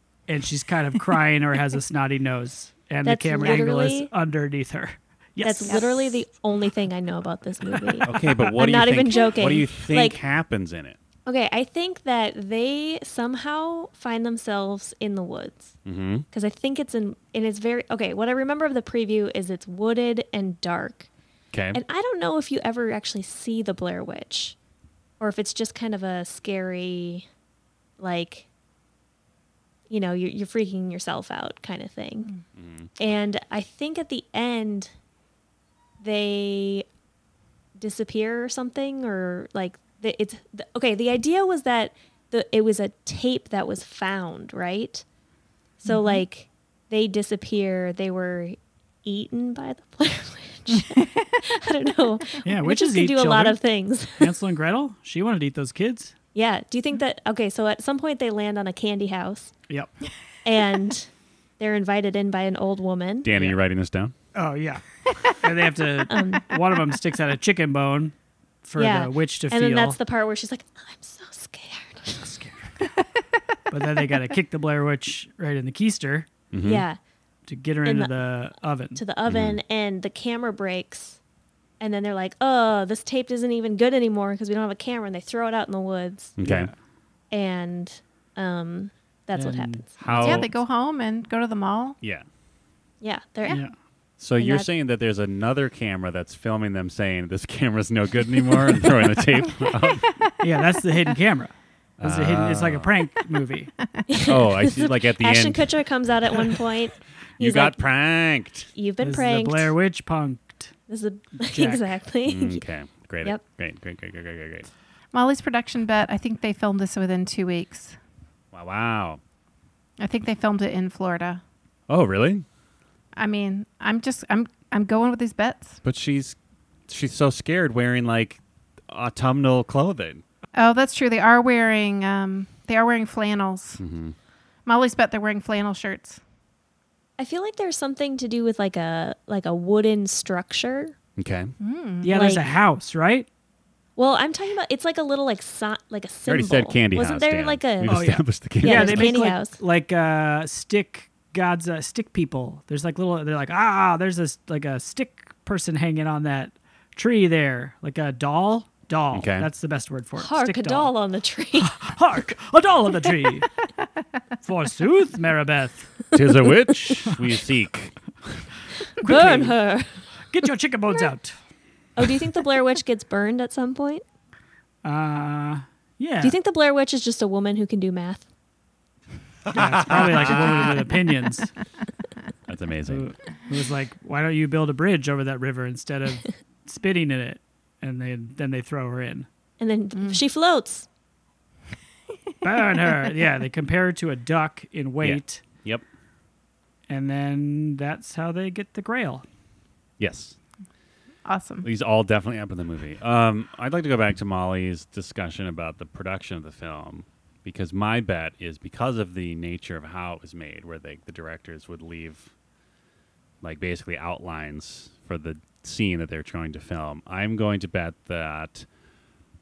and she's kind of crying or has a snotty nose, and That's the camera angle is literally- underneath her. Yes, That's literally the only thing I know about this movie. Okay, but what I'm do you not think, even joking. What do you think Like- happens in it? Okay, I think that they somehow find themselves in the woods because I think it's in and it's very okay. What I remember of the preview is it's wooded and dark, Okay. and I don't know if you ever actually see the Blair Witch, or if it's just kind of a scary, like, you know, you're, you're freaking yourself out kind of thing. And I think at the end, they disappear or something or like the, it's the, okay the idea was that the it was a tape that was found right so like they disappear they were eaten by the Blair Witch I don't know Yeah, witches witches can eat do a lot children. of things Hansel and Gretel. She wanted to eat those kids. yeah do you think that okay so at some point they land on a candy house Yep. and they're invited in by an old woman Danny, Yeah. you writing this down? Oh yeah. and they have to. Um, one of them sticks out a chicken bone for the witch to and feel. then that's the part where she's like I'm so scared but then they got to kick the Blair Witch right in the keister Mm-hmm. yeah to get her In into the, oven. to the oven and the camera breaks and then they're like oh this tape isn't even good anymore because we don't have a camera and they throw it out in the woods Yeah. Okay. and um, that's what And- happens How? Yeah, they go home and go to the mall. Yeah. yeah they're yeah. So And you're that- saying that there's another camera that's filming them saying this camera's no good anymore and throwing the tape out? yeah, that's the hidden camera. That's the hidden, it's like a prank movie. Oh, I see. Like at the Ashton end, Kutcher comes out at one point. you He's got like, pranked. You've been this pranked. is the Blair Witch punked. This is the- Jack. exactly. Mm, Okay, great. Yep. great, great, great, great, great, great, great. Molly's production bet. I think they filmed this within two weeks. Wow, wow. I think they filmed it in Florida. Oh, really? I mean, I'm just I'm I'm going with these bets. But she's she's so scared wearing like autumnal clothing. Oh, that's true. They are wearing um they are wearing flannels. Mm-hmm. Molly's bet they're wearing flannel shirts. I feel like there's something to do with like a like a wooden structure. Okay. Mm-hmm. Yeah, there's a Like- house, right? Well, I'm talking about it's like a little like so, like a I symbol. already said candy Wasn't house. there Dan. like a We've Oh, yeah. established the candy Yeah, house. there's they make candy like, house. like uh, stick gods, uh, stick people. There's like little. They're like ah, there's this like a stick person hanging on that tree there, like a doll. Doll. Okay. That's the best word for it. hark stick a doll on the tree? Hark, a doll on the tree. Forsooth, Maribeth, Tis a witch we seek. Burn her. get your chicken bones out. Oh, do you think the Blair Witch gets burned at some point? Uh, yeah. Do you think the Blair Witch is just a woman who can do math? Yeah, it's probably like a woman with opinions That's who, amazing. who was like, "Why don't you build a bridge over that river instead of spitting in it?" And they then they throw her in, And then she floats. burn her. Yeah, they compare her to a duck in weight, Yep. and then that's how they get the Grail. Yes. Awesome. These all definitely happen in the movie. Um, I'd like to go back to Molly's discussion about the production of the film because my bet is because of the nature of how it was made, where they, the directors would leave like basically outlines for the scene that they're trying to film. I'm going to bet that